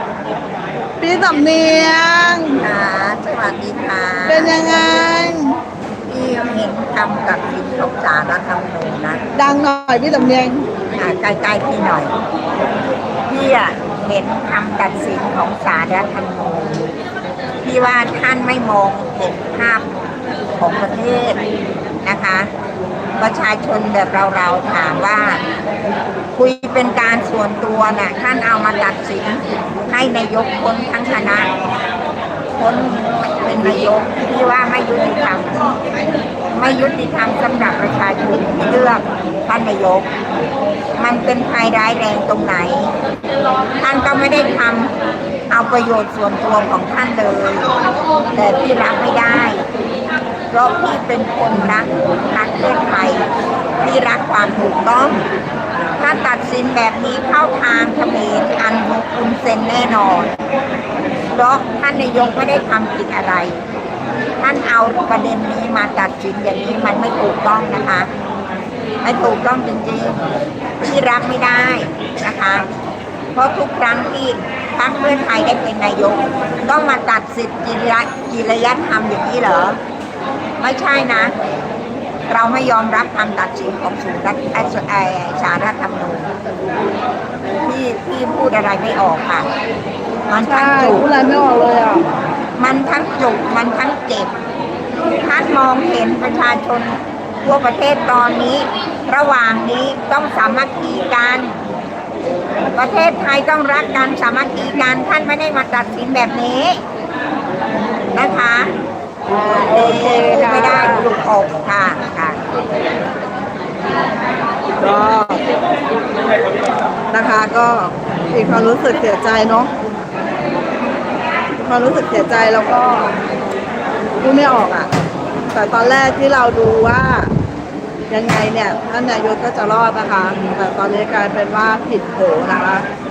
พี่สำเนียง ค่ะสวัสดีค่ะเป็นยังไง พี่เห็นทำกับสินของสารรัฐธรรมนูญนะดังหน่อยพี่สำเนียง อ่าใกล้ๆพี่หน่อย พี่อะเห็นคำตัดสินของสารรัฐธรรมนูญพี่ว่าท่านไม่มองเห็นภาพของประเทศนะคะ ประชาชนแบบเราๆถามว่า คุยเป็นการส่วนตัวน่ะท่านเอามาตัดสินให้นายกพ้นทั้งคณะพ้นเป็นนายกที่ว่าไม่ยุติธรรมไม่ยุติธรรมสำหรับประชาชนที่เลือกท่านนายก มันเป็นภัยร้ายแรงตรงไหน ท่านก็ไม่ได้ทำเอาประโยชน์ส่วนตัวของท่านเลย แต่พี่รับไม่ได้ เพราะพี่เป็นคนรักรักเพื่อไทยพี่รักความถูกต้อง ถ้าตัดสินแบบนี้เข้าทางเขมรอันของคุณเซ็นแน่นอน เพราะท่านนายกไม่ได้ทำผิดอะไร ท่านเอาประเด็นนี้มาตัดสินอย่างนี้มันไม่ถูกต้องนะคะไม่ถูกต้องจริงๆที่รับไม่ได้นะคะ เพราะทุกครั้งที่พรรคเพื่อไทยได้เป็นนายก ต้องมาตัดสิทธิ์จิรจิริยธรรมอย่างนี้เหรอ ไม่ใช่นะ เราไม่ยอมรับคำตัดสินของศูนย์รัฐเอ่อเอ่อสารรัฐธรรมนูญพี่พี่พูดอะไรไม่ออกค่ะ มันทั้ใช่งจุกพูดอะไรไม่ออกเลยอะมันทั้งจุกมันทั้งเจ็บท่านมองเห็นประชาชนทั่วประเทศตอนนี้ ระหว่างนี้ต้องสามัคคีกันประเทศไทยต้องรักกันสามัคคีกันท่านไม่ได้มาตัดสินแบบนี้นะคะ โอเคพูดค่ะไม่ได้ลูกอกค่ะค่ะก็นะคะก็มีความรู้สึกเสียใจเนาะความรู้สึกเสียใจแล้วก็พูดไม่ออกอะ แต่ตอนแรกที่เราดูว่ายังไงเนี่ยท่านนายกก็จะรอดนะคะ แต่ตอนนี้กลายเป็นว่าผิดโผนะคะ